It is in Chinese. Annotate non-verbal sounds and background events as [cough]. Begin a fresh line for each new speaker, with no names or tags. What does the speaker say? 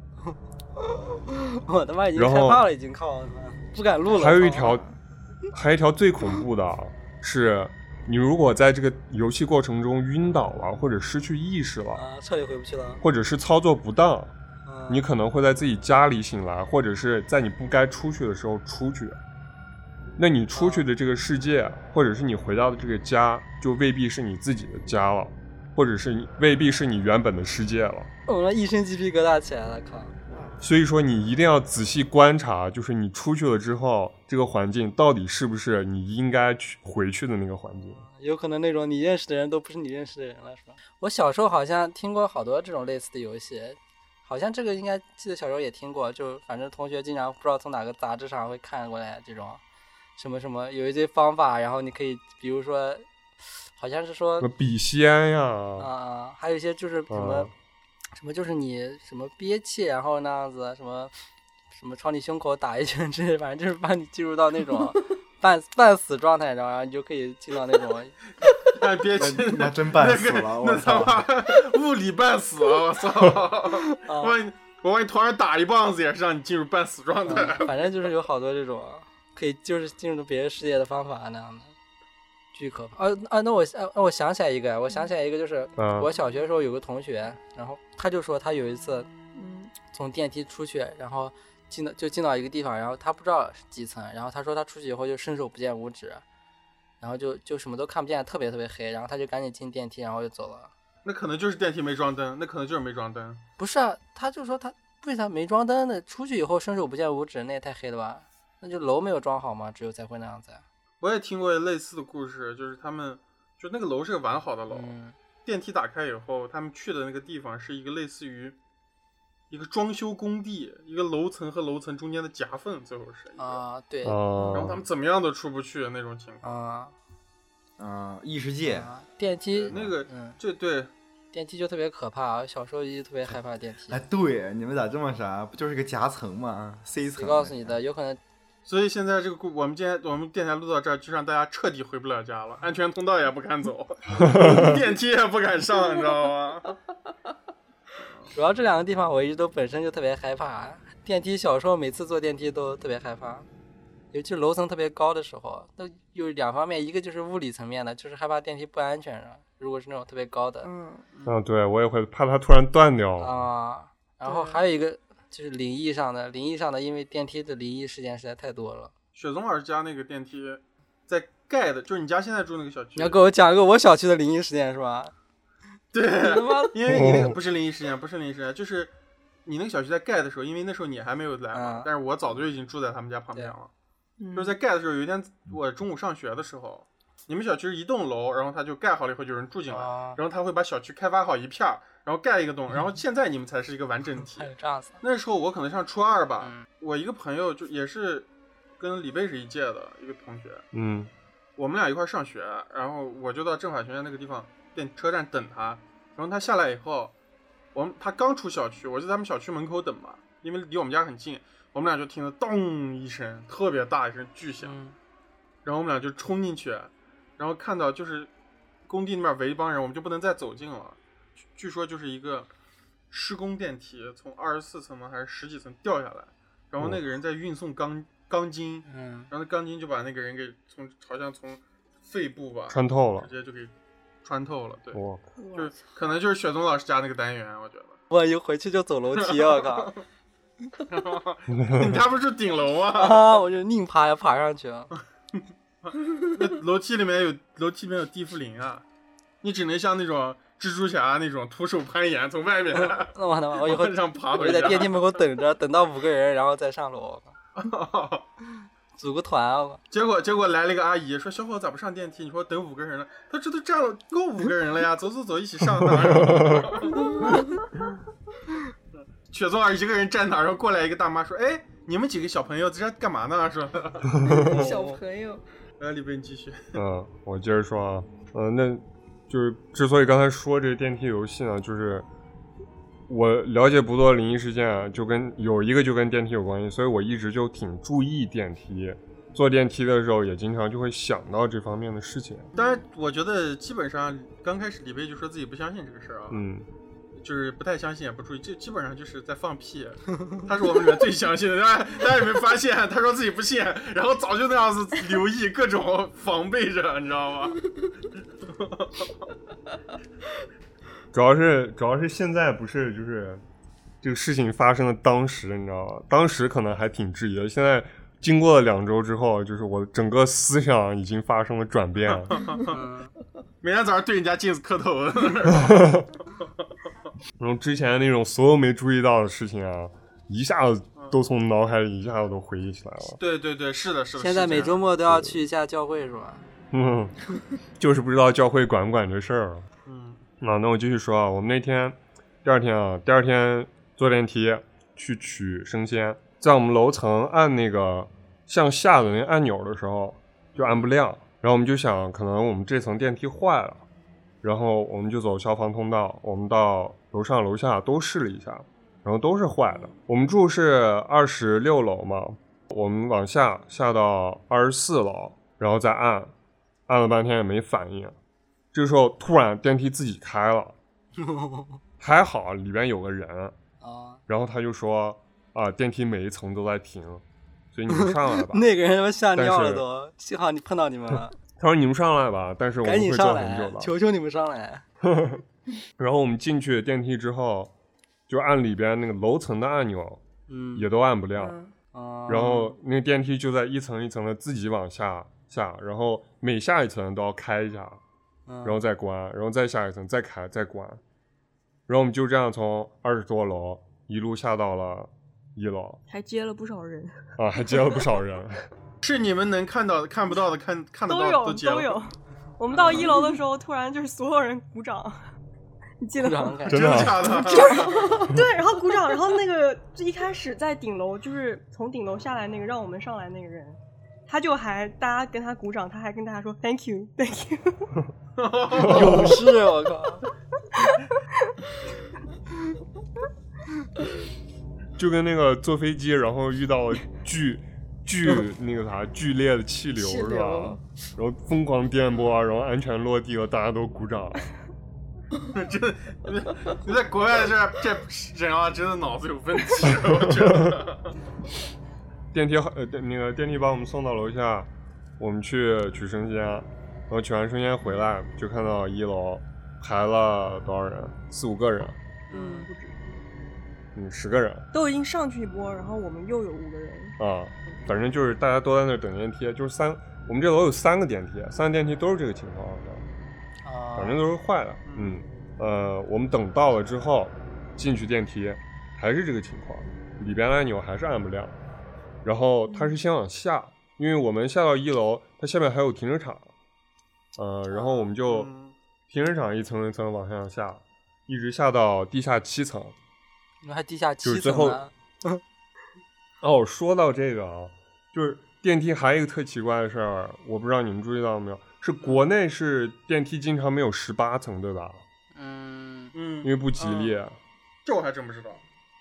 我他妈已经
然
害
后
怕了，已经靠，我他妈不敢录了。嗯
还有一
靠
条， [laughs] 还有一条最恐怖的啊是，你如果在这个游戏过程中晕倒了，或者失去意识了，
啊，彻底回不去了。
或者是操作不当，
嗯
你可能会在自己家里醒来，或者是在你不该出去的时候出去。那你出去的这个世界，或者是你回到的这个家，就未必是你自己的家了，或者是你未必是你原本的世界了。
我们一身鸡皮疙瘩起来了，靠！
所以说，你一定要仔细观察，就是你出去了之后，这个环境到底是不是你应该去回去的那个环境。
有可能那种你认识的人都不是你认识的人了，是吧？我小时候好像听过好多这种类似的游戏，好像这个应该记得小时候也听过，就反正同学经常不知道从哪个杂志上会看过来这种，什么什么有一堆方法，然后你可以比如说，好像是说
什么笔仙呀、
啊、还有一些就是什么、
嗯
什么就是你什么憋气，然后那样子什么什么朝你胸口打一拳之类，反正就是把你进入到那种 [laughs] 半半死状态，然后然后你就可以进到那种 [laughs]
哎，别去，
那 [laughs] 那真半死
那
了
个
嗯
我
那他
操
妈物理半死了，我操！
啊
我我往你头上打一棒子也是让你进入半死状态。
[laughs] 嗯反正就是有好多这种可以就是进入别的世界的方法那样的，巨可怕。啊啊，那我啊我想起来一个，我想起来一个，就是
嗯
我小学的时候有个同学，然后他就说他有一次
嗯，
从电梯出去，然后进到就进到一个地方，然后他不知道是几层，然后他说他出去以后就伸手不见五指，然后就就什么都看不见，特别特别黑，然后他就赶紧进电梯，然后就走了。
那可能就是电梯没装灯，那可能就是没装灯。
不是啊，他就说他为啥没装灯呢？出去以后伸手不见五指，那也太黑了吧？那就楼没有装好吗？只有才会那样子啊。
我也听过类似的故事，就是他们就那个楼是个完好的楼，
嗯
电梯打开以后，他们去的那个地方是一个类似于一个装修工地，一个楼层和楼层中间的夹缝，最后是一个。
啊，对啊
啊
然后他们怎么样都出不去的那种情况。
啊，
嗯，异世界，
电梯
那个
嗯，
这对
电梯就特别可怕。啊小时候一直特别害怕电梯
哎，。对，你们咋这么啥？不就是个夹层吗？C 层。
谁告诉你的？有可能
所以现在这个故，我们今天我们电台录到这儿，就让大家彻底回不了家了，安全通道也不敢
[laughs]
走，电梯也不敢上，你知道吗？
主要这两个地方我一直都本身就特别害怕。电梯小时候每次坐电梯都特别害怕，尤其是楼层特别高的时候，那有两方面，一个就是物理层面的，就是害怕电梯不安全上，如果是那种特别高的
嗯，
啊，对我也会怕它突然断掉。
啊，然后
对
还有一个就是灵异上的，灵异上的，因为电梯的灵异事件实在太多了。
雪松老师家那个电梯，在盖的，就是你家现在住那个小区，
你要给我讲一个我小区的灵异事件
[laughs]
是吧？
对，
他妈
因为你那个
哦
不是灵异事件，不是灵异事件，就是你那个小区在盖的时候，因为那时候你还没有来嘛，
嗯
但是我早就已经住在他们家旁边了。
嗯
就是在盖的时候，有一天我中午上学的时候，你们小区是一栋楼，然后他就盖好了以后有人住进来，
啊，嗯
然后他会把小区开发好一片儿，然后盖一个洞，然后现在你们才是一个完整
[laughs]
体
还。有这样子
那时候我可能上初二吧，
嗯
我一个朋友就也是跟李贝是一届的一个同学，
嗯
我们俩一块儿上学，然后我就到政法学院那个地方电车站等他，然后他下来以后，我们他刚出小区，我就在他们小区门口等嘛，因为离我们家很近，我们俩就听到咚一声特别大一声巨响，
嗯
然后我们俩就冲进去，然后看到就是工地那边围一帮人，我们就不能再走近了。据据说就是一个施工电梯从二十四层吗还是十几层掉下来，然后那个人在运送钢钢筋，
嗯，
然后那钢筋就把那个人给从好像从肺部吧
穿透了
直。接就给穿透了，对，
我
就是可能就是雪松老师家那个单元，啊我觉得。 [laughs]
我一回去就走楼梯，我靠
你家不是住顶楼吗？
啊！我就硬爬也爬上去了。
[laughs] 那楼梯里面有楼梯里面有地缚灵啊，你只能像那种蜘蛛侠那种徒手攀岩从外面 [laughs]
那我他妈，我以后
往上爬
我
回
就在
家。
电
[laughs]
梯门口等着，等到五个人，然后再上楼，我靠组个团，我靠
结果结果来了一个阿姨说：“小伙子咋不上电梯？”你说等五个人了，他这都站了够五个人了呀，走走走，一起上哪儿？雪松儿一个人站那儿，然后过来一个大妈说：“哎，你们几个小朋友在这干嘛呢？”说，[laughs]
小朋友，
来李贝你继续。
嗯，我接着说啊，呃，那就是之所以刚才说这个电梯游戏呢，就是我了解不多灵异事件啊，就跟有一个就跟电梯有关系，所以我一直就挺注意电梯。坐电梯的时候也经常就会想到这方面的事情。
当然，我觉得基本上刚开始李贝就说自己不相信这个事儿啊，
嗯，
就是不太相信也不注意，就基本上就是在放屁。他是我们里面最相信的，大家大家有没有发现？他说自己不信，然后早就那样子留意各种防备着，你知道吗？
主要是主要是现在不是就是这个事情发生的当时，你知道吗？当时可能还挺质疑的，现在经过了两周之后，就是我整个思想已经发生了转变。
嗯
每天早上对人家镜子磕头。 [laughs]
然后之前那种所有没注意到的事情啊，一下子都从脑海里一下子都回忆起来了。
对对对，是的，是的。
现在每周末都要去一下教会是吧？
嗯， [laughs] 就是不知道教会管不管这事儿啊。
嗯
啊，那我继续说啊，我们那天第二天啊，第二天坐电梯去取生鲜，在我们楼层按那个向下的那按钮的时候，就按不亮，然后我们就想，可能我们这层电梯坏了，然后我们就走消防通道，我们到楼上楼下都试了一下，然后都是坏的。我们住是二十六楼嘛，我们往下下到二十四楼，然后再按，按了半天也没反应。
[laughs]
这时候突然电梯自己开了，还好里边有个人，
啊、
哦
啊，
然后他就说啊，电梯每一层都在停，所以你们上来吧。
[laughs] 啊那个人他妈吓
但
尿了
是
都，幸好你碰到你们了，
他说你们上来吧，但 [laughs] 是我
赶
们
紧
会坐
上
很久
来，
的。
求求你们上来。
然后我们进去电梯之后，就按里边那个楼层的按钮
嗯，
也都按不亮，
嗯，
啊
哦
然后 [laughs] 那个电梯就在一层一层的自己往下下，然后每下一层都要开一下，
嗯
然
然后再关，然后再下一层再开再关，然后我们就这样从二十多楼一路下到了一楼
还接了不少人，
啊，还接了不少人。 [laughs]
是你们能看到的、看不到的、看看得到
都
的
有
截了
都
[laughs]
有。我们到一楼的时候，突然就是所有人鼓掌，你记得吗？
真的啊
假的？
[laughs] 对，然后鼓掌，然后那个就一开始在顶楼，就是从顶楼下来那个让我们上来那个人，他就还大家跟他鼓掌，他还跟大家说 thank you，thank you，
[laughs]
[laughs]
勇士，我靠！
就跟那个坐飞机，然后遇到剧
[laughs]
剧那个啥剧烈的气流
气
是吧
流？
然后疯狂电波，然后安全落地了，大家都鼓掌。
真的，你在 [laughs] 你在国外这这人啊，真的脑子有问题，我觉得。 [laughs]
电梯呃电那个电梯把我们送到楼下，我们去取生鲜，然后取完生鲜回来就看到一楼排了多少人，四五个人，
嗯，不止，
嗯十个人
都已经上去一波，然后我们又有五个人，
啊，反正就是大家都在那儿等电梯，就是三我们这楼有三个电梯，三个电梯都是这个情况的。
啊，
反正都是坏的。嗯，呃，我们等到了之后，进去电梯，还是这个情况，里边的按钮还是按不亮。然后它是先往下，因为我们下到一楼，它下面还有停车场。呃，然后我们就
嗯
停车场一层一层往上下，一直下到地下七层。
你们还地下
就
七
是最
层
后
呢。
哦，说到这个啊，就是电梯还有一个特奇怪的事儿，我不知道你们注意到没有，是国内是电梯经常没有十八层，对吧？
嗯，
嗯
因为不吉利。啊
嗯这我还真不知道。